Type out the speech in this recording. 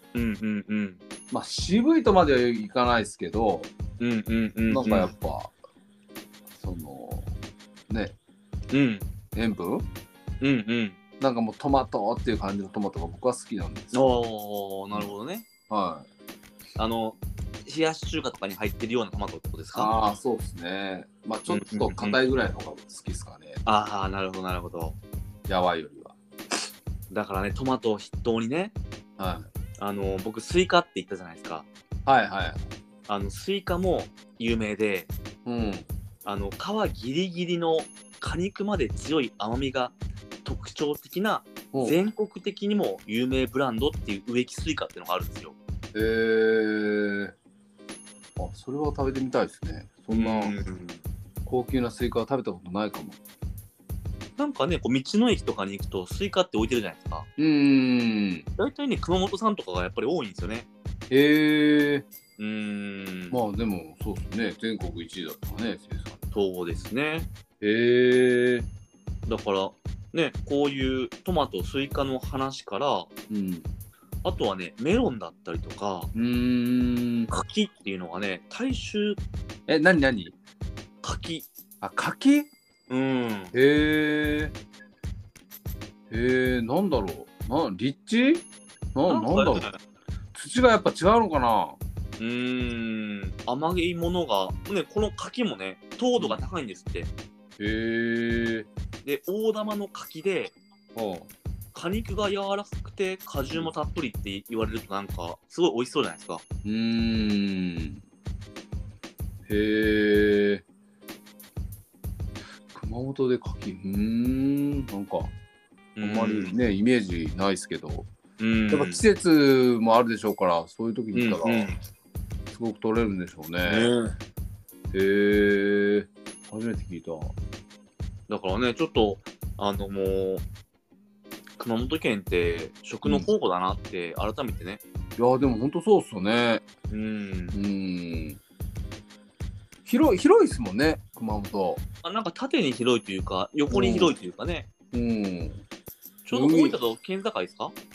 うんうんうんまあ、渋いとまではいかないですけど、うんうんうんなんかやっぱ、その、ね、うん塩う分んうんなんかもうトマトっていう感じのトマトが僕は好きなんですよ。おおなるほどね、はい。あの冷やし中華とかに入ってるようなトマトってことですかああ、そうですね。まあ、ちょっと硬いぐらいの方が好きですかね。ああなるほどなるほどやばいよりだからねトマトを筆頭にねは。はい。あの僕スイカって言ったじゃないですかはいはい。あのスイカも有名でうん。あの皮ギリギリの果肉まで強い甘みが特徴的なほうえ全国的にも有名ブランドっていう植木スイカっていうのがあるんですよー。あ、それは食べてみたいですね。そんな。高級なスイカは食べたことないかも。なんかねこう道の駅とかに行くとスイカって置いてるじゃないですかうーん。大体ね熊本さんとかがやっぱり多いんですよねへえうーんまあでも、そうですね。全国一位だったね、生産。そうですねへえだからねこういうトマトスイカの話からうん。あとはね、メロンだったりとか、うーん。柿っていうのがね、大衆え、なになに柿。あ、柿へうん。え。へえ、なんだろう。な、立地な、なんだろう。かね土がやっぱ違うのかなうーん。甘いものが、ね、この柿もね、糖度が高いんですって。へえ。で、大玉の柿で、おう果肉が柔らかくて果汁もたっぷりって言われるとなんかすごい美味しそうじゃないですか。うーん。へえ。熊本で柿、うーん。なんか、あんまりね、イメージないですけど、うん。やっぱ季節もあるでしょうから、そういう時に行ったうんうらん、すごく取れるんでしょうね。ねへえ。初めて聞いた。だからね、ちょっと、あのもう、熊本県って食の宝庫だなって改めてね。いや、でも本当そうっすよね。うん。うん。広い、広いっすもんね、熊本。あなんか縦に広いというか、横に広いというかね。うん。ちょうど大分と県境ですか